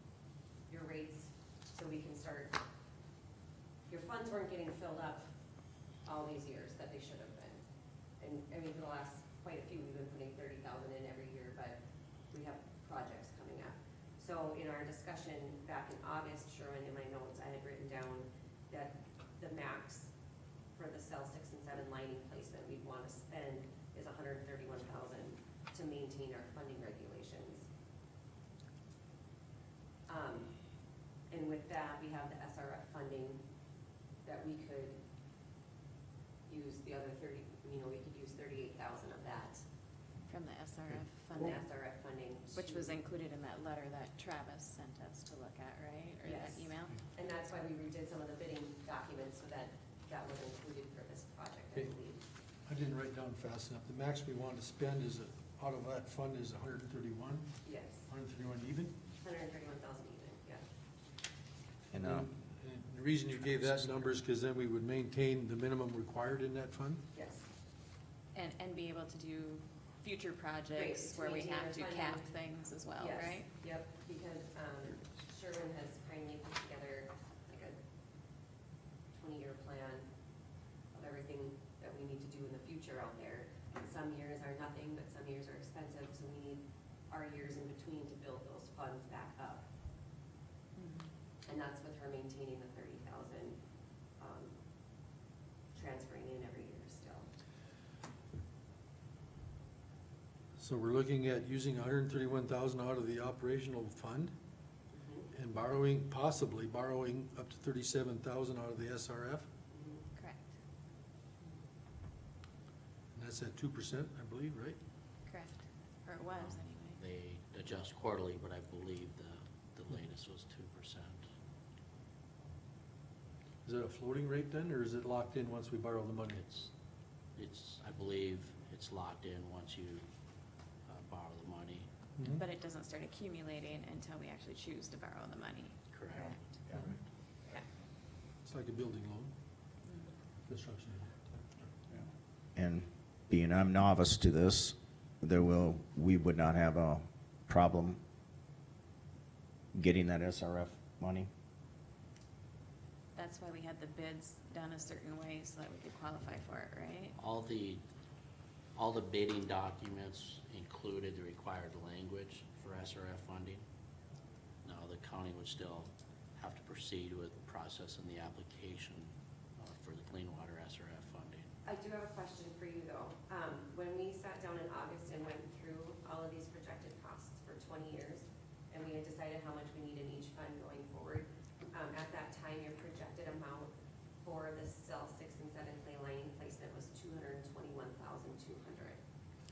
ponds weren't getting filled up all these years that they should have been. And, I mean, for the last quite a few, we've been putting thirty thousand in every year, but we have projects coming up. So in our discussion back in August, Sherwin, in my notes, I had written down that the max for the cell six and seven lining placement we'd wanna spend is $131,000 to maintain our funding regulations. Um, and with that, we have the SRF funding that we could use the other thirty, you know, we could use thirty-eight thousand of that From the SRF from the funding, SRF funding. to- which was included in that letter that Travis sent us to look at, right? Or that Yes. email? And that's why we redid some of the bidding documents so that that was included for this project, I Okay. believe. I didn't write down fast enough. The max we wanted to spend is, uh, out of that fund is hundred and thirty-one, Yes, hundred and thirty-one even. hundred and thirty-one thousand even, yeah. And, uh, And The reason you gave that number is because then we would maintain the minimum required in that fund. Yes, And, and be able to do future projects to where we maintain our have to funding. cap things as well, Yes. right? yep, because um, Sherwin has kindly put together like a twenty-year plan of everything that we need to do in the future out there. And some years are nothing, but some years are expensive, so we need our years in between to build those funds back up. And that's with her maintaining the thirty thousand, um, transferring in every year still. So we're looking at using hundred and thirty-one thousand out of the operational fund Mhm, and borrowing, possibly borrowing up to thirty-seven thousand out of the SRF. mhm. Correct, And that's at two percent, I believe, right? correct. Or it was Mm-hmm. anyway. They adjust quarterly, but I believe the, the latest was two percent. Is that a floating rate then, or is it locked in once we borrow the money? It's, it's, I believe it's locked in once you uh, borrow the money. Mhm. But it doesn't start accumulating until we actually choose to borrow the money. Correct. Mm-hmm. It's like a building loan, construction. and being I'm novice to this, there will, we would not have a problem getting that SRF money? That's why we had the bids done a certain way so that we could qualify for it, right? All the, all the bidding documents included the required language for SRF funding. Now, the county would still have to proceed with processing the application uh, for the clean water SRF funding. I do have a question for you though. Um, when we sat down in August and went through all of these projected costs for twenty years, and we had decided how much we need in each fund going forward, um, at that time, your projected amount for the cell six and seven clay lining placement was two hundred and twenty-one thousand two hundred.